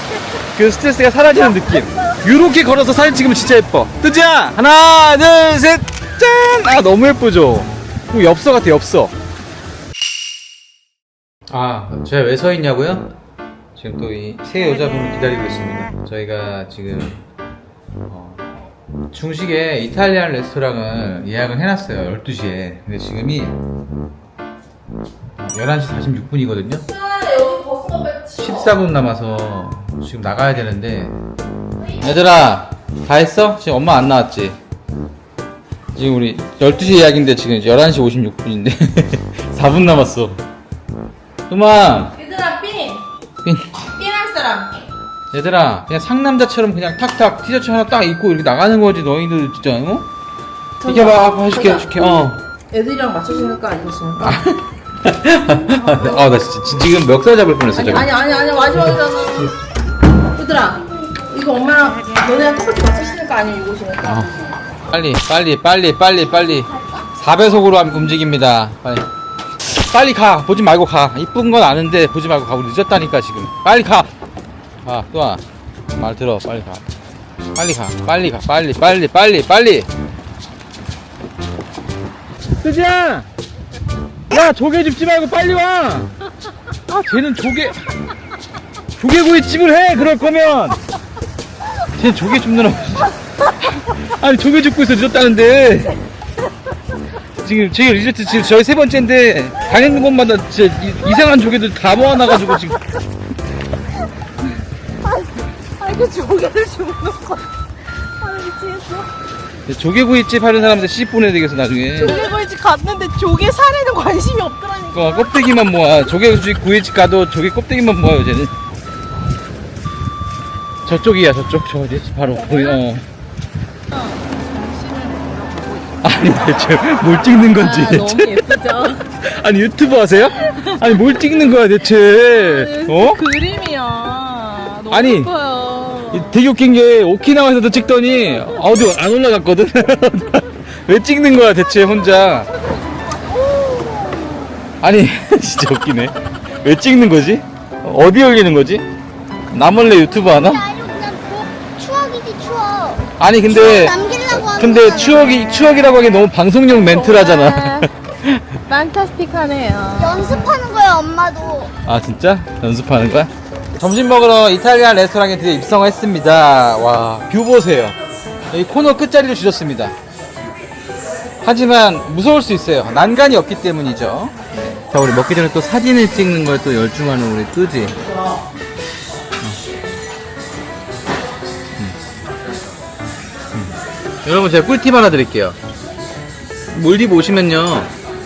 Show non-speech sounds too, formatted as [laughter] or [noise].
그 스트레스가 사라지는 느낌 요렇게 걸어서 사진 찍으면 진짜 예뻐 뜨자 하나 둘 셋 짠 아 너무 예쁘죠 뭐 엽서 같아 엽서 아 제가 왜 서 있냐고요? 지금 또이새 여자분을 기다리고 있습니다. 저희가 지금 어, 중식에 이탈리안 레스토랑을 예약을 해놨어요. 12시에. 근데 지금이 11시 46분이거든요. 14분 남아서 지금 나가야 되는데 얘들아 다 했어? 지금 엄마 안 나왔지? 지금 우리 12시 예약인데 지금 11시 56분인데 4분 남았어. 뚜맘 얘들아 삥! 삥. 삥할 사람 얘들아 그냥 상남자처럼 그냥 탁탁 티셔츠 하나 딱 입고 이렇게 나가는 거지 너희들 진짜 어? 이게 봐 아빠 해줄게 해줄게 어 애들이랑 맞춰지니까 아니었습니까? 아, 나 진짜 지- 지금 멱살 잡을 뻔했어, 아니. 아니 아니 아니 마지막이잖아. 얘들아 이거 엄마랑 너네랑 똑같이 맞춰지니까 아니면 이곳이니까. 아, 빨리, 빨리, 빨리, 빨리, 빨리. 4배속으로 움직입니다. 빨리. 빨리 가. 보지 말고 가. 이쁜 건 아는데 보지 말고 가. 우리 늦었다니까, 지금. 빨리 가. 가, 또 와. 말 들어. 빨리 가. 빨리 가. 빨리 가. 빨리, 빨리, 빨리, 빨리. 뜨지야! 야, 조개 줍지 말고 빨리 와! 아, 쟤는 조개, 조개구이 집을 해! 그럴 거면! 쟤 조개 줍느라고. 아니 조개 줍고 있어 늦었다는데 지금 저희 리조트 지금 저희 세 번째인데 다니는 곳마다 진짜 이, 이상한 조개들 다 모아놔가지고 지금 아 이거 조개를 주문놓고. 아. 조개구이집 하는 사람한테 씨 보내야 되겠어 나중에 조개구이집 갔는데 조개 살에는 관심이 없더라니까. 어, 껍데기만 모아 조개구이집 가도 조개 껍데기만 모아요 쟤는 저쪽이야 저쪽 저 어디 바로 보이 어 아니 대체 뭘 찍는 건지 아, 대체 너무 예쁘죠? [laughs] 아니 유튜브 하세요? 아니 뭘 찍는 거야 대체 어? 그림이야. 너무 아니, 예뻐요. 이 되게 웃긴 게 오키나와에서도 찍더니 어디 안 올라갔거든. [laughs] 왜 찍는 거야 대체 혼자? 아니 [laughs] 진짜 웃기네. 왜 찍는 거지? 어디 올리는 거지? 나 몰래 유튜브 하나? 아니 그냥 그 추억이지 추억. 아니 근데 남기려고 하는 근데 거잖아. 추억이 추억이라고 하기 너무 방송용 멘트라잖아. 판타스틱하네요. [laughs] 연습하는 거야 엄마도. 아 진짜? 연습하는 거야? 점심 먹으러 이탈리안 레스토랑에 드디어 입성했습니다. 와, 뷰 보세요. 여기 코너 끝자리를 주셨습니다. 하지만 무서울 수 있어요. 난간이 없기 때문이죠. 자, 우리 먹기 전에 또 사진을 찍는 걸 또 열중하는 우리 뜨지. 음. 여러분, 제가 꿀팁 하나 드릴게요. 몰디브 오시면요.